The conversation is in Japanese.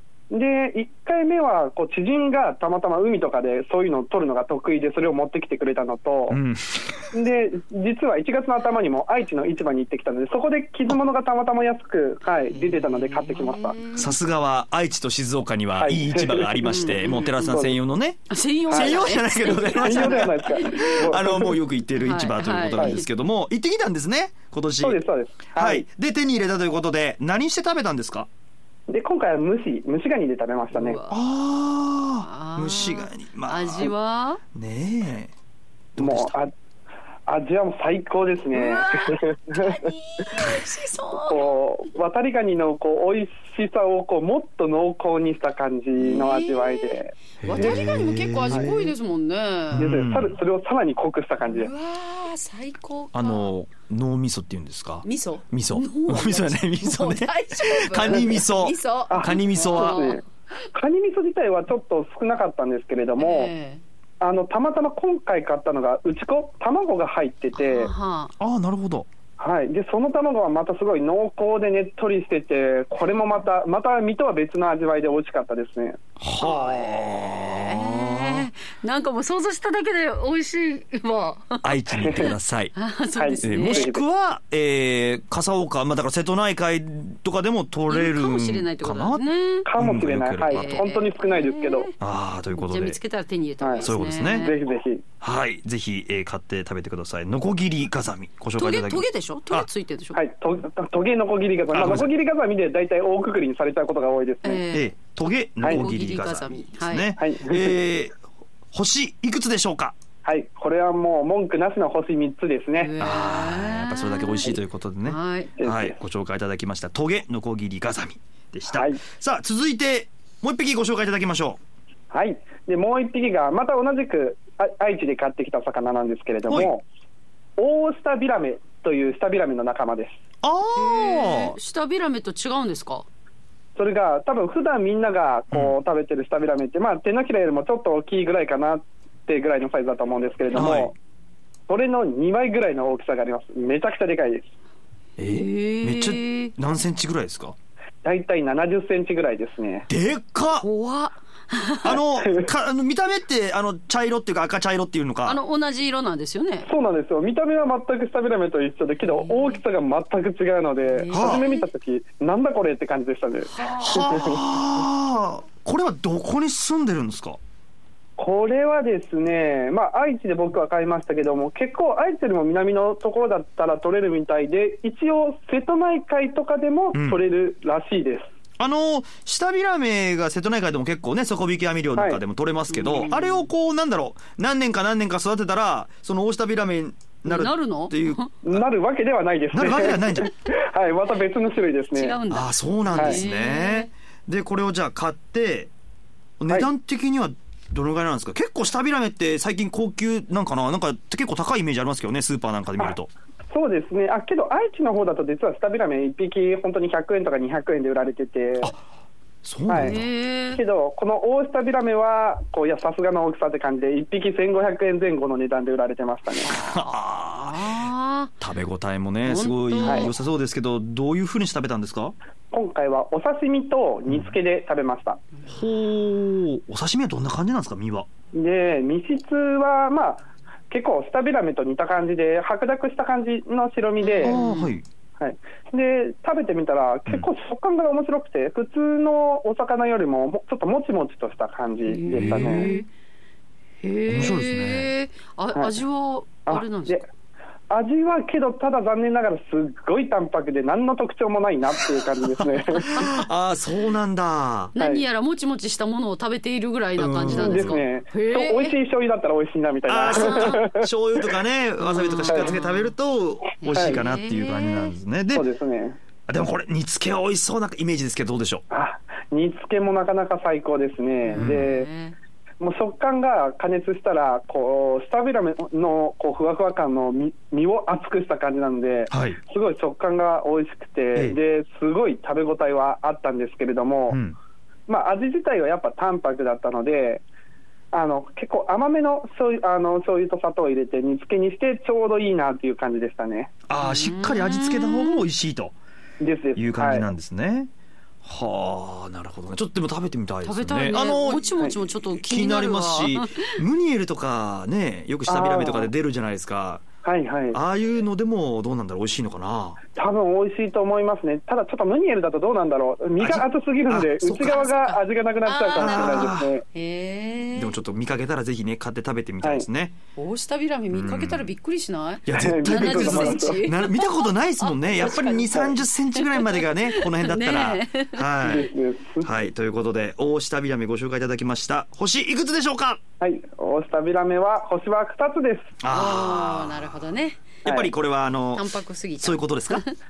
で、1回目はこう知人がたまたま海とかでそういうのを取るのが得意で、それを持ってきてくれたのとう、んで、実は1月の頭にも愛知の市場に行ってきたので、そこで傷物がたまたま安く、はい、出てたので買ってきました。さすがは愛知と静岡にははいいい市場がありまして、うんもう寺田さん専用のねあ専用専用じゃないけどね専用ではないですか。あのもうよく行ってる市場ということなんですけども、行ってきたんですね今年そうです、そうです。はい、で手に入れたということで何して食べたんですかで今回は蒸し蒸しガニで食べましたねう。わあああー虫がにまあ味はねえどうでしもうたあ味はもう最高ですね。美味しそうこう渡りガニのこう美味しさをこうもっと濃厚にした感じの味わいで、渡りガニも結構味濃いですもんねえでーうんさらそれをさらに濃くした感じでうす。わー最高かあの脳みそっていうんですか味噌味噌もう味噌やね味噌ねもう大丈 夫カニ味噌味噌あカニ味噌そうではすね。カニ味噌自体はちょっと少なかったんですけれども、えあのたまたま今回買ったのがうちこ卵が入ってえて、はああなるほどはい、でその卵はまたすごい濃厚でねっとりしててこれもまたまた身とは別の味わいで美味しかったですね。はああええなんかもう想像しただけで美味しいわ愛知に行ってくださ いあーそうですえね、ーもしくは、えー、笠岡、まあ、だから瀬戸内海とかでも取れるんかもしれないってこかなとですねかもしれない、うんはよい、ければと本当に少ないですけど、ぜああということじゃあ見でつけたら手に入れたらいいですはいそうね、いうことですねひぜひ、はいぜひ、えー、買って食べてくださいノコギリガザミご紹ト介いゲただきトまゲすでしょトゲついてるでしょ、はい、とトゲノコギリガザミ、あまごめんなあノさいコギリガザミで大体大くくりにされちゃうことが多いですね。えええー、トゲノコギリガザミですね、はいえー、星いくつでしょうかはい、これはもう文句なしの星3つですね。あーやっぱそれだけ美味しいということでね。ははいい、はいご紹介いただきました。トゲノコギリガザミでした。はいさあ続いてもう一匹ご紹介いただきましょはい、でもう1匹が、また同じくあ愛知で買ってきた魚なんですけれどはいも、オオシタビラメというシタビラメの仲間です。う。あえあー、下ビラメと違うんですかそれが多分普段みんながこう食べてる舌ビラメって、まあ手のひらよりもちょっと大きいぐらいかなってぐらいのサイズだと思うんですけれども、はいそれの2倍ぐらいの大きさがありますめちゃくちゃでかいですえへーめっちゃ何センチぐらいですか大体70センチぐらいですねでっかっ怖っあのかあの見た目ってあの茶色っていうか赤茶色っていうのかあの同じ色なんですよねそうなんですよ見た目は全く舌ビラメと一緒でけど大きさが全く違うのでー初め見た時なんだこれって感じでしたねはあこれはどこに住んでるんですかこれはですね、まあ、愛知で僕は買いましたけども、結構愛知よりも南のところだったら取れるみたいで、一応、瀬戸内海とかでもうん取れるらしいです。あの下ビラメが瀬戸内海でも結構ね底引き網漁なんかでも取れますけど、あれをこうなんだろう何年か何年か育てたらその大下ビラメになるなるのっていうなるわけではないですね。なるわけではないんじゃん はい、また別の種類ですね。違うんあだあそうなんですねへ、でこれをじゃあ買って値段的にはどのぐらいなんですか、結構下ビラメって最近高級なんかななんか結構高いイメージありますけどねスーパーなんかで見るとそうですね。あ、けど愛知の方だと実はスタビラメ1匹本当に100円とか200円で売られてて、そうなんだ、 はいへえけどこの大下ビラメはこういやさすがの大きさって感じで1匹1500円前後の値段で売られてましたね。あ食べ応えもね本当すごい良さそうですけどどういうふうにして食べたんですか今回はお刺身と煮付けで食べました。ほうお刺身はどんな感じなんですか身はで身質はまあ結構舌ビラメと似た感じで白濁した感じの白身で,、あはあはいい、で食べてみたら結構食感が面白くて、普通のお魚よりももちょっともちもちとした感じでしたね。へえ面白いであはい味はあれなんですかあで味はけどただ残念ながらすっごい淡白で何の特徴もないなっていう感じですね。ああそうなんだはい何やらもちもちしたものを食べているぐらいな感じなんでですすかね。へえと美味しい醤油だったら美味しいなみたいあなあ。そうか醤油とかねわさびとかしっかりつけて食べると美味しいかなっていう感じなんですねでそうですね。あでもこれ煮付けは美味しそうなイメージですけどどうでしょうあ煮付けもなかなか最高ですね。で、ねもう食感が加熱したら、こう、スタビラメのこうふわふわ感の身身を厚くした感じなので、はいすごい食感が美味しくて、えですごい食べ応えはあったんですけれども、うんまあ、味自体はやっぱ淡白だったので、あの結構甘めの醤油あの醤油と砂糖を入れて煮付けにしてちょうどいいなっていう感じでしたね。ああしっかり味付けた方が美味しいとですです。いう感じなはいんですねはあなるほどねちょっとでも食べてみたいですね食べたいねあのもちもちもちょっと気気ににななりるまわすしムニエルとかねよく下ビラメとかで出るじゃないですかはいはい。ああいうのでもどうなんだろう美味しいのかな多分美味しいと思いますね。ただちょっとムニエルだとどうなんだろう。身が厚すぎるんあ、でそっ内か側が味がなくなっちゃうかもしれないですね。へえでもちょっと見かけたらぜひね買って食べてみたいですね、大下ビラメ見かけたらびっくりしないい、や絶対びっくりする70センチな見たことないですもんねやっぱり2 3 0センチぐらいまでがねこの辺だったら、ねはい ですはいということで大下ビラメご紹介いただきました星いくつでしょうかはい、オースタビラメは星は2つであああなるほどねあやっぱりこれはあの、淡白すぎちそゃういううことですかす。